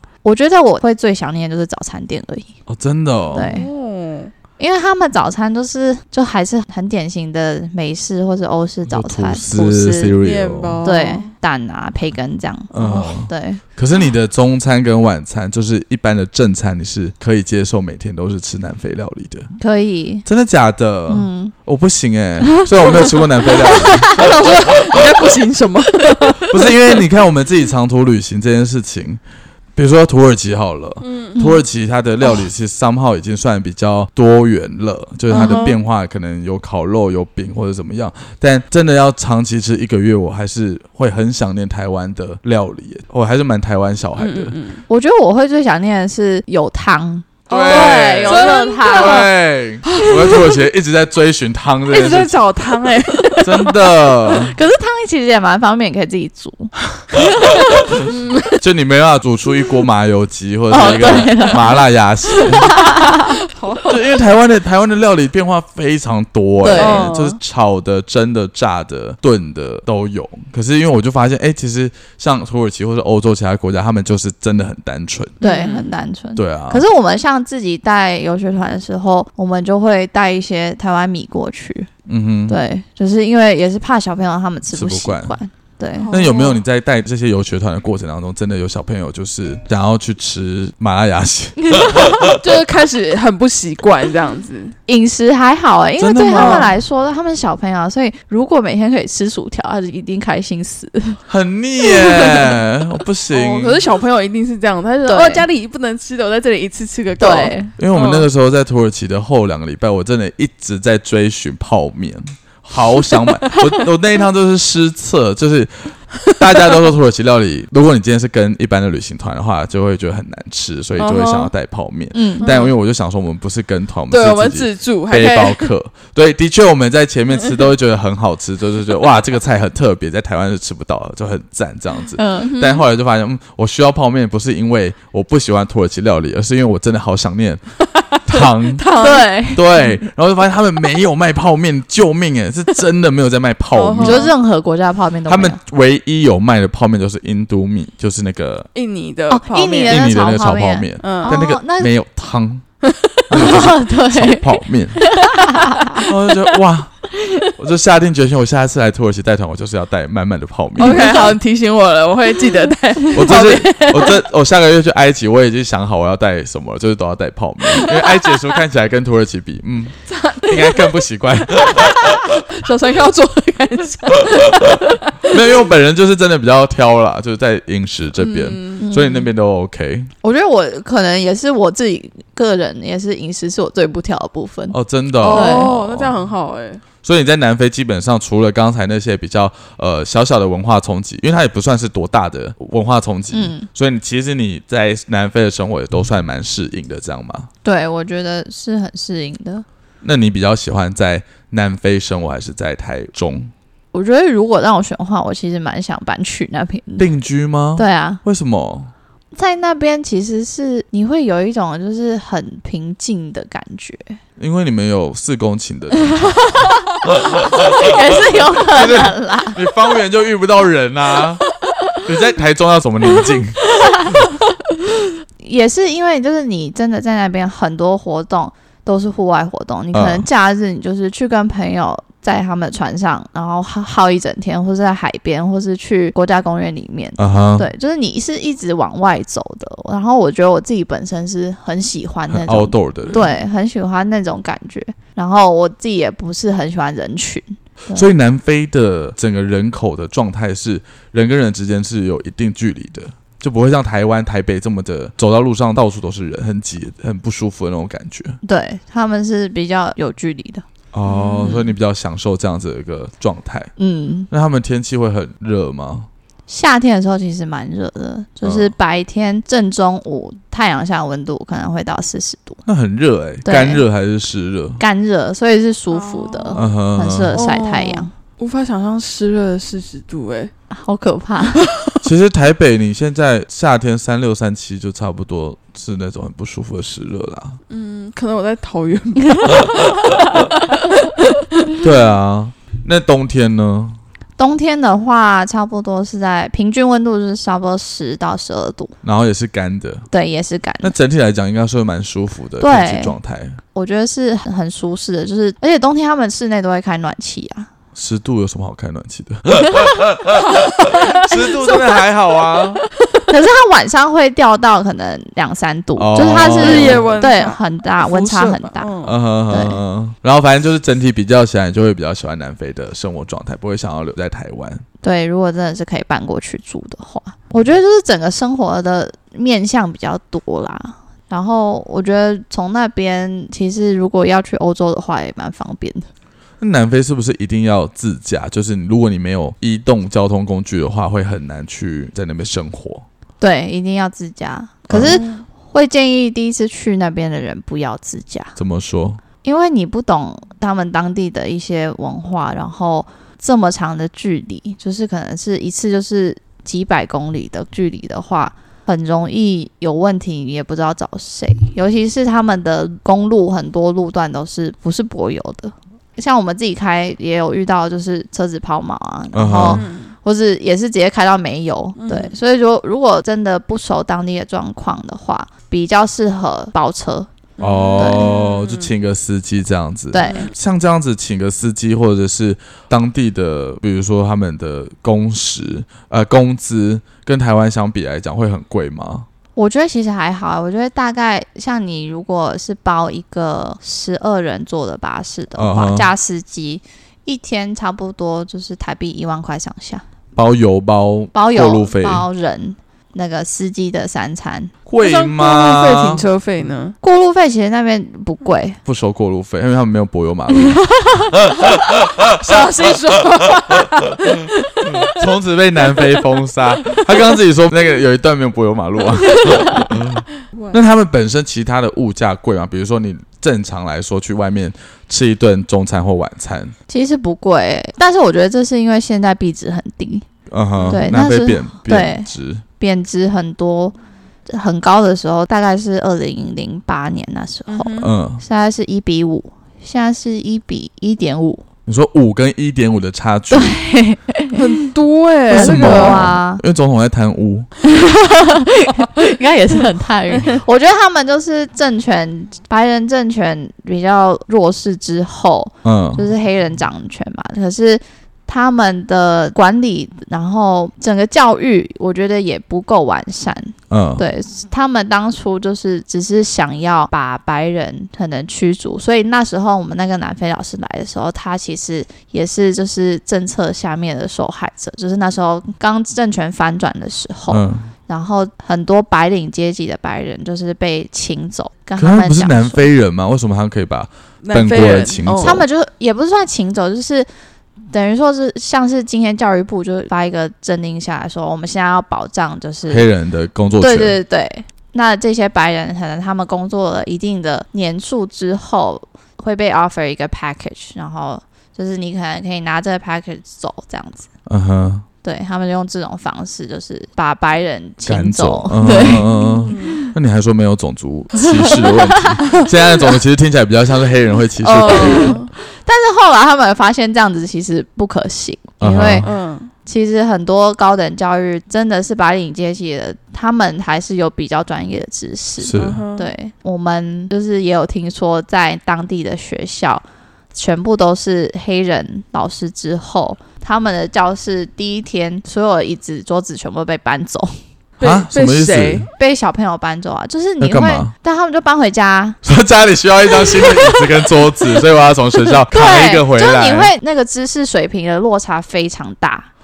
我觉得我会最想念的就是早餐店而已。哦，真的、哦，对，哦，因为他们早餐都是就还是很典型的美式或是欧式早有餐，吐司、吐 cereal，面包，对，蛋啊培根这样，嗯，对，可是你的中餐跟晚餐，就是一般的正餐，你是可以接受每天都是吃南非料理的，可以，真的假的？嗯，我不行哎、虽然我没有吃过南非料理，应该不 行什么？不是因为你看我们自己长途旅行这件事情，比如说土耳其好了，嗯，土耳其它的料理其实 somehow 已经算比较多元了，就是它的变化可能有烤肉、有饼或者怎么样。但真的要长期吃一个月，我还是会很想念台湾的料理，我还是蛮台湾小孩的。嗯我觉得我会最想念的是有汤，对对，有热真汤，对， 我在土耳其一直在追寻汤这 一直件在事情，找汤哎，真的，可是汤其实也蛮方便，可以自己煮。 就你没办法煮出一锅麻油鸡或者哦是一个对麻辣 鸭血，好就因为台湾的台湾的料理变化非常多、对哎，就是炒的、蒸的、炸的、炖的都有。可是因为我就发现，哎、其实像土耳其或者欧洲其他国家，他们就是真的很单纯，对，嗯很单纯。对啊。可是我们像自己带游学团的时候，我们就会带一些台湾米过去，嗯哼，。对，就是因为也是怕小朋友他们吃吃不习惯惯，对。 那有 没有你在带这些游学团的过程当中，真的有小朋友就是想要去吃麻辣鸭血？就是开始很不习惯这样子？嗯饮食还好哎、因为真的对他吗们来说，他们小朋友啊，所以如果每天可以吃薯条，他就一定开心死。很腻耶， 我不行。哦可是小朋友一定是这样，他就对说哦家里不能吃的，我在这里一次吃个够。对，因为我们那个时候在土耳其的后两个礼拜，我真的一直在追寻泡面，好想买。 我我那一趟就是失策，就是大家都说土耳其料理，如果你今天是跟一般的旅行团的话，就会觉得很难吃，所以就会想要带泡面。嗯，但因为我就想说，我们不是跟团，对，我们们是自己自助还可背以包客。对，的确我们在前面吃都会觉得很好吃，就是觉得哇，这个菜很特别，在台湾是吃不到的，就很赞这样子。嗯，但后来就发现，嗯，我需要泡面不是因为我不喜欢土耳其料理，而是因为我真的好想 念汤。汤对，对，然后就发现他们没有卖泡面，救命哎，是真的没有在卖泡你嗯说面。任何国家的泡面都他没们有唯一有卖的泡面就是印度米，就是那个印尼的哦泡印面尼的印尼的那个炒炒泡面泡面，嗯但那哦那个没有汤， 对炒泡面。然后就觉得哇，我就下定决心，我下一次来土耳其带团，我就是要带满满的泡 面。OK，好，你提醒我了，我会记得带。 我这是我这我下个月去埃及，我已经想好我要带什么了，就是都要带泡面，因为埃及的食物看起来跟土耳其比，嗯，应该更不习惯。 小三要做的感觉。没有，因为我本人就是真的比较挑啦，就是在饮食这边，嗯嗯所以那边都 OK。我觉得我可能也是我自己个人也是饮食是我最不挑的部分。哦，真的哦，那这样很好哎。所以你在南非基本上除了刚才那些比较呃小小的文化冲击，因为它也不算是多大的文化冲击，嗯，所以你其实你在南非的生活也都算蛮适应的，这样吗？对，我觉得是很适应的。那你比较喜欢在南非生活还是在台中我觉得如果让我选的话，我其实蛮想搬去那边的。定居吗？对啊，为什么？在那边其实是你会有一种就是很平静的感 觉，因为你们有四公顷 的，也是有可能啦。你方圆就遇不到人 啊。你在台中要怎么宁静？也是因为就是你真的在那边很多活动都是户外活动，你可能嗯假日你就是去跟朋友在他们船上，然后耗耗一整天，或是在海边，或是去国家公园里面。啊哈，对，就是你是一直往外走的，然后我觉得我自己本身是很喜欢那很种 outdoor 的人。对，很喜欢那种感觉。然后我自己也不是很喜欢人群，对所以南非的整个人口的状态是人跟人之间是有一定距离的，就不会像台湾台北这么的走到路上到处都是人，很挤、很不舒服的那种感觉。对他们是比较有距离的。哦，所以你比较享受这样子的一个状态。嗯，那他们天气会很热吗？夏天的时候其实蛮热的，就是嗯白天正中午太阳下温度可能会到四十度，那很热哎、欸，对干热还是湿热？干热，所以是舒服的，哦嗯哼，很适合晒太哦阳。无法想象湿热的四十度哎，好可怕！ 其实台北你现在夏天三六三七就差不多是那种很不舒服的湿热啦。嗯，可能我在桃园哦吧，对啊，那冬天呢？冬天的话，差不多是在平均温度就是差不多十到十二度，然后也是干的，对，也是干那整体来讲，应该是蛮舒服的对天气状态。我觉得是很很舒适的，就是而且冬天他们室内都会开暖气啊。 十度有什么好开暖气的？十度真的还好啊。可是它晚上会掉到可能两三度，哦就是它是日夜温差对很大温差很大辐。射吧。嗯嗯哼哼哼然后反正就是整体比较起来，你就会比较喜欢南非的生活状态，不会想要留在台湾。对，如果真的是可以搬过去住的话，我觉得就是整个生活的面向比较多啦。然后我觉得从那边其实如果要去欧洲的话也蛮方便的。那南非是不是一定要自驾？就是如果你没有移动交通工具的话，会很难去在那边生活。对，一定要自驾。可嗯是会建议第一次去那边的人不要自驾。怎么说？因为你不懂他们当地的一些文化，然后这么长的距离，就是可能是一次就是几百公里的距离的话，很容易有问题，你也不知道找谁。尤其是他们的公路很多路段都是不是柏油的，像我们自己开也有遇到，就是车子抛锚啊，然后嗯嗯或是也是直接开到没油。嗯对，所以说如果真的不熟当地的状况的话，比较适合包车。哦，嗯对就请个司机这样子。对。像这样子请个司机，或者是当地的，比如说他们的工时、呃工资，跟台湾相比来讲会很贵吗？我觉得其实还好啊，我觉得大概像你如果是包一个十二人坐的巴士的话嗯哼加司机，一天差不多就是台币一万块上下，包邮包包过邮路、费包人、那个司机的三餐。那贵像过路费、吗停？车费呢？过路费其实那边不贵，不收过路费，因为他们没有柏油马路， 小心说，从此被南非封杀。他刚刚自己说那个有一段没有柏油马 路啊。那他们本身其他的物价贵吗？比如说你正常来说去外面吃一顿中餐或晚餐，其实不贵、但是我觉得这是因为现在币值很低，嗯哼，对南那非是贬对贬值。贬值很多，很高的时候大概是二零零八年那时候，嗯哼嗯，现在是一比五，现在是一比一点五。你说五跟一点五的差距，很多哎、为这什么很多个啊因为总统在贪污， 应该也是很太人。 我觉得他们就是政权，白人政权比较弱势之后，嗯，就是黑人掌权嘛。可是他们的管理，然后整个教育，我觉得也不够完善。嗯，对他们当初就是只是想要把白人可能驱逐，所以那时候我们那个南非老师来的时候，他其实也是就是政策下面的受害者，就是那时候刚政权反转的时候，嗯，然后很多白领阶级的白人就是被请走，跟可是他们们不是讲南说，非人吗？为什么他们可以把南非本国的人情哦走他们就是也不是算请走，就是。等于说是像是今天教育部就是发一个政令下来说，我们现在要保障就是黑人的工作对权？对对，那这些白人可能他们工作了一定的年数之后，会被 offer 一个 package，然后就是你可能可以拿这个 package 走这样子。嗯哼，对他们用这种方式，就是把白人赶请走走。。嗯对，嗯嗯嗯那你还说没有种族歧视 的问题？现在的种族其实听起来比较像是黑人会歧视白人。嗯但是后来他们发现这样子其实不可行，嗯哼因为嗯，其实很多高等教育真的是白领阶级的，他们还是有比较专业的知识。是嗯哼，对我们就是也有听说，在当地的学校，全部都是黑人老师之后，他们的教室第一天所有椅子桌子全部被搬走， 被啊，什被么意思？谁被小朋友搬走啊！就是你那干会嘛，但他们就搬回家。说家里需要一张新的椅子跟桌子，所以我要从学校扛一对，个回就是你来。会那个知识水平的落差非常大。